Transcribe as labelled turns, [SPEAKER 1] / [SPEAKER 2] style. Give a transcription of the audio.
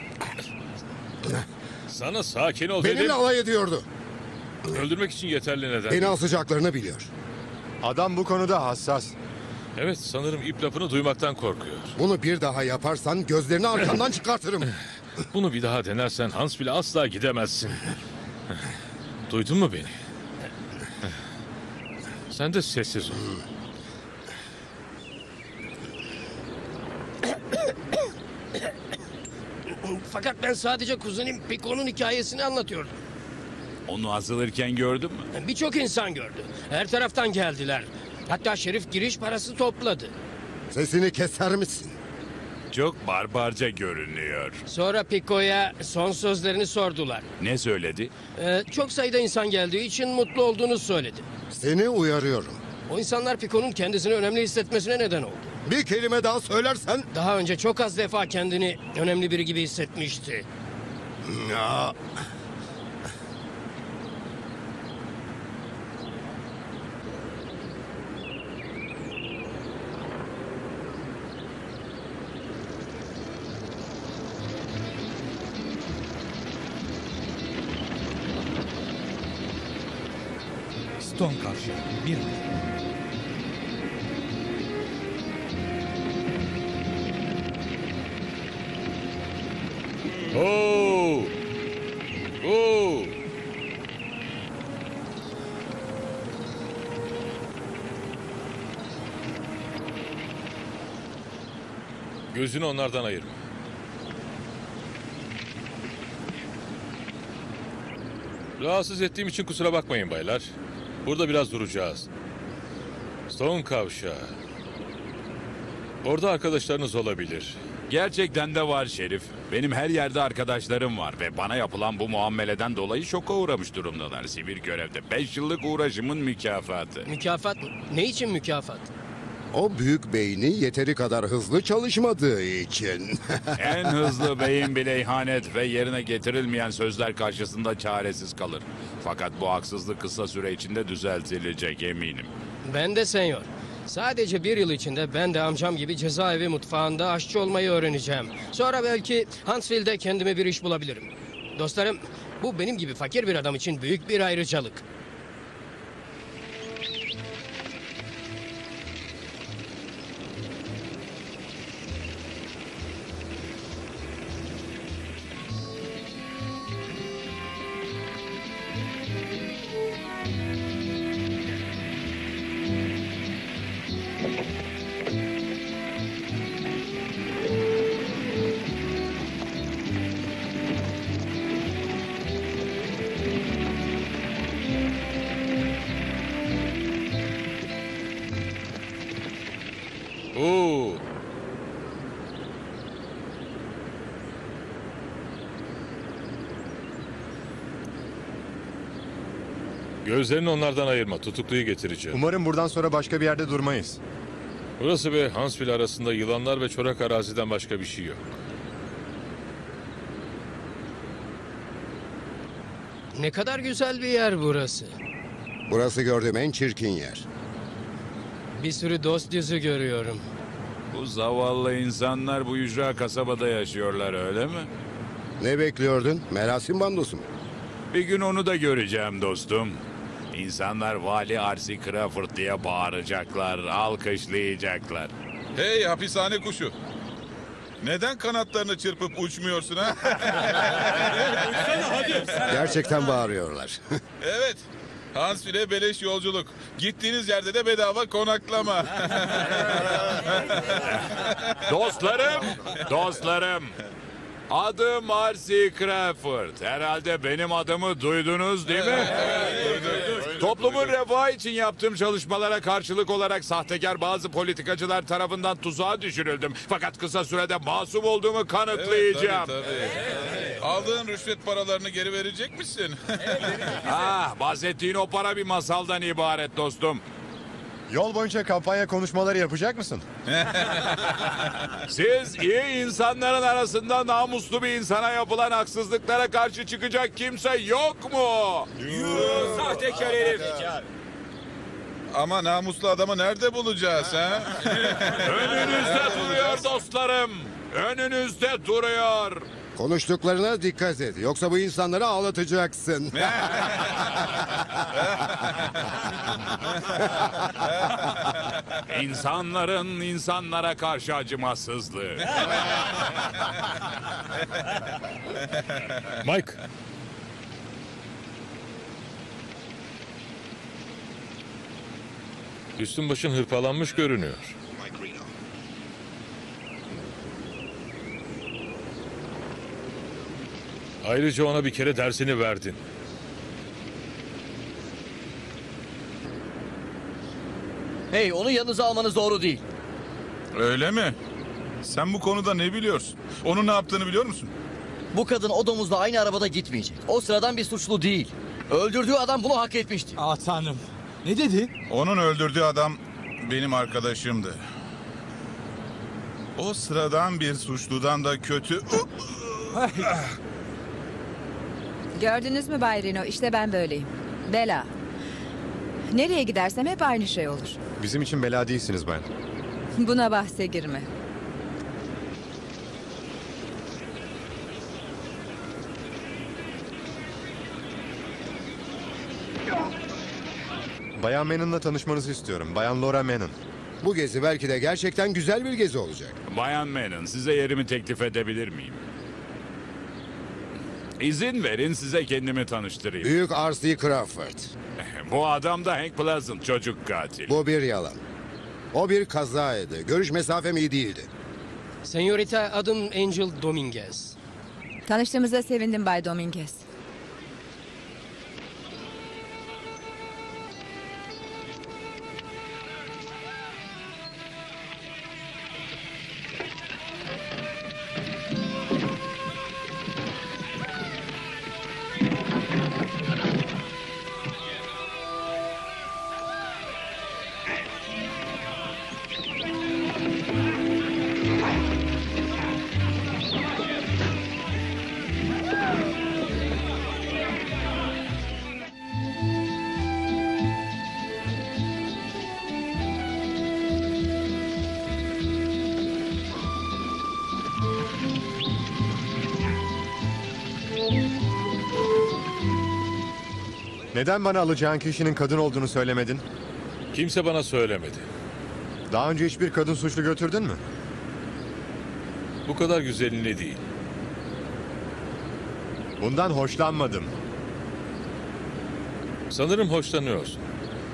[SPEAKER 1] Sana sakin ol
[SPEAKER 2] Benimle
[SPEAKER 1] dedim.
[SPEAKER 2] alay ediyordu.
[SPEAKER 1] Öldürmek için yeterli neden.
[SPEAKER 2] Beni asacaklarını biliyor.
[SPEAKER 3] Adam bu konuda hassas.
[SPEAKER 1] Evet sanırım ip lafını duymaktan korkuyor.
[SPEAKER 2] Bunu bir daha yaparsan gözlerini arkandan çıkartırım.
[SPEAKER 1] Bunu bir daha denersen Hans bile asla gidemezsin. Duydun mu beni? Sen de sessiz ol.
[SPEAKER 4] Fakat ben sadece kuzenim Piko'nun hikayesini anlatıyordum.
[SPEAKER 5] Onu asılırken gördün mü?
[SPEAKER 4] Birçok insan gördü. Her taraftan geldiler. Hatta şerif giriş parası topladı.
[SPEAKER 2] Sesini keser misin?
[SPEAKER 5] Çok barbarca görünüyor.
[SPEAKER 4] Sonra Piko'ya son sözlerini sordular.
[SPEAKER 5] Ne söyledi?
[SPEAKER 4] Ee, çok sayıda insan geldiği için mutlu olduğunu söyledi.
[SPEAKER 2] Seni uyarıyorum.
[SPEAKER 4] O insanlar Piko'nun kendisini önemli hissetmesine neden oldu.
[SPEAKER 2] Bir kelime daha söylersen...
[SPEAKER 4] Daha önce çok az defa kendini önemli biri gibi hissetmişti.
[SPEAKER 2] Ya.
[SPEAKER 6] Stone karşı. Bir
[SPEAKER 1] Gözünü onlardan ayırma. Rahatsız ettiğim için kusura bakmayın baylar. Burada biraz duracağız. Stone kavşağı. Orada arkadaşlarınız olabilir.
[SPEAKER 5] Gerçekten de var Şerif. Benim her yerde arkadaşlarım var ve bana yapılan bu muameleden dolayı şoka uğramış durumdalar. Sivil görevde 5 yıllık uğraşımın mükafatı.
[SPEAKER 4] Mükafat mı? Ne için mükafat?
[SPEAKER 2] O büyük beyni yeteri kadar hızlı çalışmadığı için.
[SPEAKER 5] En hızlı beyin bile ihanet ve yerine getirilmeyen sözler karşısında çaresiz kalır. Fakat bu haksızlık kısa süre içinde düzeltilecek eminim.
[SPEAKER 4] Ben de senyor. Sadece bir yıl içinde ben de amcam gibi cezaevi mutfağında aşçı olmayı öğreneceğim. Sonra belki Huntsville'de kendime bir iş bulabilirim. Dostlarım, bu benim gibi fakir bir adam için büyük bir ayrıcalık.
[SPEAKER 1] Gözlerini onlardan ayırma. Tutukluyu getireceğim.
[SPEAKER 3] Umarım buradan sonra başka bir yerde durmayız.
[SPEAKER 1] Burası ve Huntsville arasında yılanlar ve çorak araziden başka bir şey yok.
[SPEAKER 4] Ne kadar güzel bir yer burası.
[SPEAKER 2] Burası gördüğüm en çirkin yer.
[SPEAKER 4] Bir sürü dost yüzü görüyorum.
[SPEAKER 5] Bu zavallı insanlar bu ücra kasabada yaşıyorlar öyle mi?
[SPEAKER 2] Ne bekliyordun? Merasim bandosu mu?
[SPEAKER 5] Bir gün onu da göreceğim dostum. İnsanlar Vali Arsi Crawford diye bağıracaklar, alkışlayacaklar.
[SPEAKER 7] Hey hapishane kuşu. Neden kanatlarını çırpıp uçmuyorsun ha?
[SPEAKER 2] Gerçekten bağırıyorlar.
[SPEAKER 7] evet. Hansville beleş yolculuk. Gittiğiniz yerde de bedava konaklama.
[SPEAKER 5] Dostlarım, dostlarım. Adım Arsi Crawford. Herhalde benim adımı duydunuz değil mi? Toplumun refahı için yaptığım çalışmalara karşılık olarak sahtekar bazı politikacılar tarafından tuzağa düşürüldüm. Fakat kısa sürede masum olduğumu kanıtlayacağım.
[SPEAKER 7] Tabii, tabii. Aldığın rüşvet paralarını geri verecek misin?
[SPEAKER 5] Ah, bahsettiğin o para bir masaldan ibaret dostum.
[SPEAKER 3] Yol boyunca kampanya konuşmaları yapacak mısın?
[SPEAKER 5] Siz iyi insanların arasında namuslu bir insana yapılan haksızlıklara karşı çıkacak kimse yok mu?
[SPEAKER 8] Sahtekar herif.
[SPEAKER 7] Ama namuslu adamı nerede bulacağız ha?
[SPEAKER 5] Önünüzde duruyor dostlarım. Önünüzde duruyor.
[SPEAKER 2] Konuştuklarına dikkat et. Yoksa bu insanları ağlatacaksın.
[SPEAKER 5] İnsanların insanlara karşı acımasızlığı.
[SPEAKER 1] Mike. Üstün başın hırpalanmış görünüyor. Ayrıca ona bir kere dersini verdin.
[SPEAKER 9] Hey onu yanınıza almanız doğru değil.
[SPEAKER 7] Öyle mi? Sen bu konuda ne biliyorsun? Onun ne yaptığını biliyor musun?
[SPEAKER 9] Bu kadın o domuzla aynı arabada gitmeyecek. O sıradan bir suçlu değil. Öldürdüğü adam bunu hak etmişti.
[SPEAKER 6] Ah tanrım. Ne dedi?
[SPEAKER 7] Onun öldürdüğü adam benim arkadaşımdı. O sıradan bir suçludan da kötü...
[SPEAKER 10] Gördünüz mü Bay Reno? İşte ben böyleyim. Bela. Nereye gidersem hep aynı şey olur.
[SPEAKER 3] Bizim için bela değilsiniz ben.
[SPEAKER 10] Buna bahse girme.
[SPEAKER 3] Bayan Mannon'la tanışmanızı istiyorum. Bayan Laura Mannon.
[SPEAKER 2] Bu gezi belki de gerçekten güzel bir gezi olacak.
[SPEAKER 5] Bayan Menon size yerimi teklif edebilir miyim? İzin verin size kendimi tanıştırayım.
[SPEAKER 2] Büyük R.C. Crawford.
[SPEAKER 5] Bu adam da Hank Pleasant çocuk katil.
[SPEAKER 2] Bu bir yalan. O bir kazaydı. Görüş mesafem iyi değildi.
[SPEAKER 4] Senyorita adım Angel Dominguez.
[SPEAKER 10] Tanıştığımıza sevindim Bay Dominguez.
[SPEAKER 3] Neden bana alacağın kişinin kadın olduğunu söylemedin?
[SPEAKER 1] Kimse bana söylemedi.
[SPEAKER 3] Daha önce hiçbir kadın suçlu götürdün mü?
[SPEAKER 1] Bu kadar güzeline değil.
[SPEAKER 3] Bundan hoşlanmadım.
[SPEAKER 1] Sanırım hoşlanıyorsun.